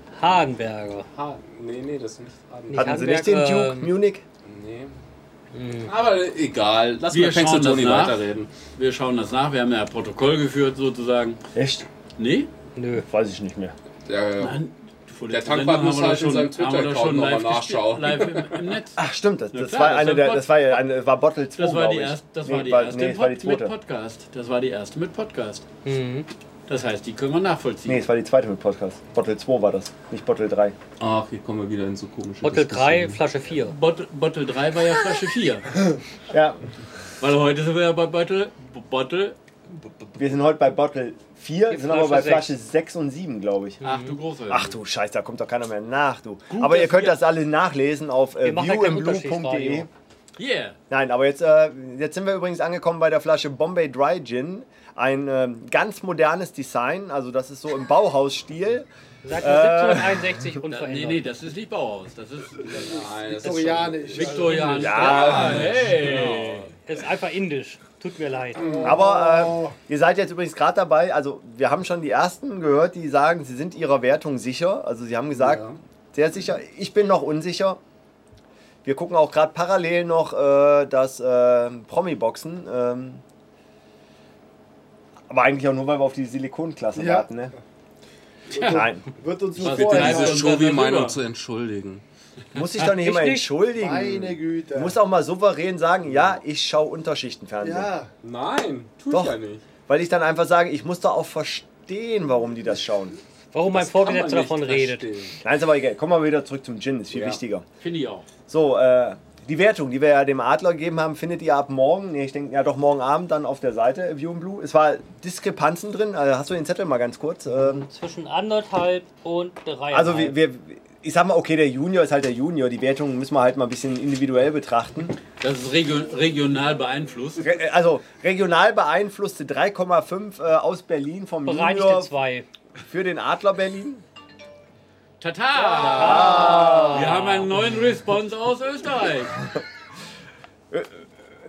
Hagenberger. ha, nee, nee, das ist nicht Adler. Hatten sie nicht den Hagenberg, Duke ähm, Munich? Nee. Hm. Aber egal, lass Wir mal Fenster schauen das Johnny nach. weiterreden. wir schauen das nach. Wir haben ja Protokoll geführt sozusagen. Echt? Nee? Nö. Weiß ich nicht mehr. Der, Nein. vor Der letzter Tankwart Sendung muss haben wir halt schon- in seinem haben wir Twitter-Account doch schon noch mal live nachschauen. gespielt- Live im, im Netz. Ach stimmt, das, Na das klar, war das eine war der, Pod- das war ja eine, das war Bottle 2, Das war die glaub ich. erste, das Nee, war die war- erste nee, das war die Pod- mit zweite. Podcast. Das war die erste mit Podcast. Mhm. Das heißt, die können wir nachvollziehen. Nee, es war die zweite mit Podcast. Bottle 2 war das, nicht Bottle 3. Ach, hier kommen wir wieder in so komische Bottle 3, Diskussionen. Flasche 4. Bottle, Bottle 3 war ja Flasche 4. Ja, Weil heute sind wir ja bei Bottle. Bottle. wir sind heute bei Bottle 4, Die sind aber Flasche bei sechs. Flasche 6 und 7, glaube ich. Ach du große. Ach du Scheiße, da kommt doch keiner mehr nach, du. aber ihr dass könnt wir- das alle nachlesen auf äh, Wir machen ja kein viewandblue.de. Unterschiedsradio. Yeah. Nein, aber jetzt, äh, jetzt sind wir übrigens angekommen bei der Flasche Bombay Dry Gin. Ein ähm, ganz modernes Design, also das ist so im Bauhausstil. Seit 1761 Da, unverändert. Äh. nee, nee, das ist nicht Bauhaus. Das ist Nein, das ist schon, Viktorianisch. Viktorian. Ja. hey. Das ist einfach indisch. Tut mir leid. Äh, Oh. Aber äh, ihr seid jetzt übrigens gerade dabei, also wir haben schon die ersten gehört, die sagen, sie sind ihrer Wertung sicher. Also sie haben gesagt, sehr sicher. Ich bin noch unsicher. Wir gucken auch gerade parallel noch äh, das äh, Promi-Boxen. Ähm, aber eigentlich auch nur, weil wir auf die Silikonklasse Ja. warten, ne? Nein. Also, Wird uns nur Was Bitte vorher. heißt- diese Ja, und Chauvi-Meinung darüber. zu entschuldigen. Muss ich doch nicht immer nicht? entschuldigen. Meine Güte. Du musst auch mal souverän sagen, ja, ich schaue Unterschichtenfernsehen. ja, Nein, tu Doch. ich ja nicht. Weil ich dann einfach sage, ich muss doch auch verstehen, warum die das schauen. Warum mein Das kann man Vorgesetzter nicht davon redet. verstehen. Nein, ist aber egal. Kommen wir wieder zurück zum Gin, ist viel Ja. wichtiger. Finde ich auch. So, äh, die Wertung, die wir ja dem Adler gegeben haben, findet ihr ab morgen, nee, ich denke, ja doch morgen Abend dann auf der Seite, View and Blue. Es war Diskrepanzen drin, also hast du den Zettel mal ganz kurz? Ähm, Zwischen anderthalb und dreieinhalb. also, wir, wir, ich sag mal, okay, der Junior ist halt der Junior, die Wertung müssen wir halt mal ein bisschen individuell betrachten. Das ist regio regional beeinflusst. Re also, regional beeinflusste 3,5 äh, aus Berlin vom Bereinigte Junior zwei. für den Adler Berlin. Tata! Ah. Wir haben einen neuen Response aus Österreich.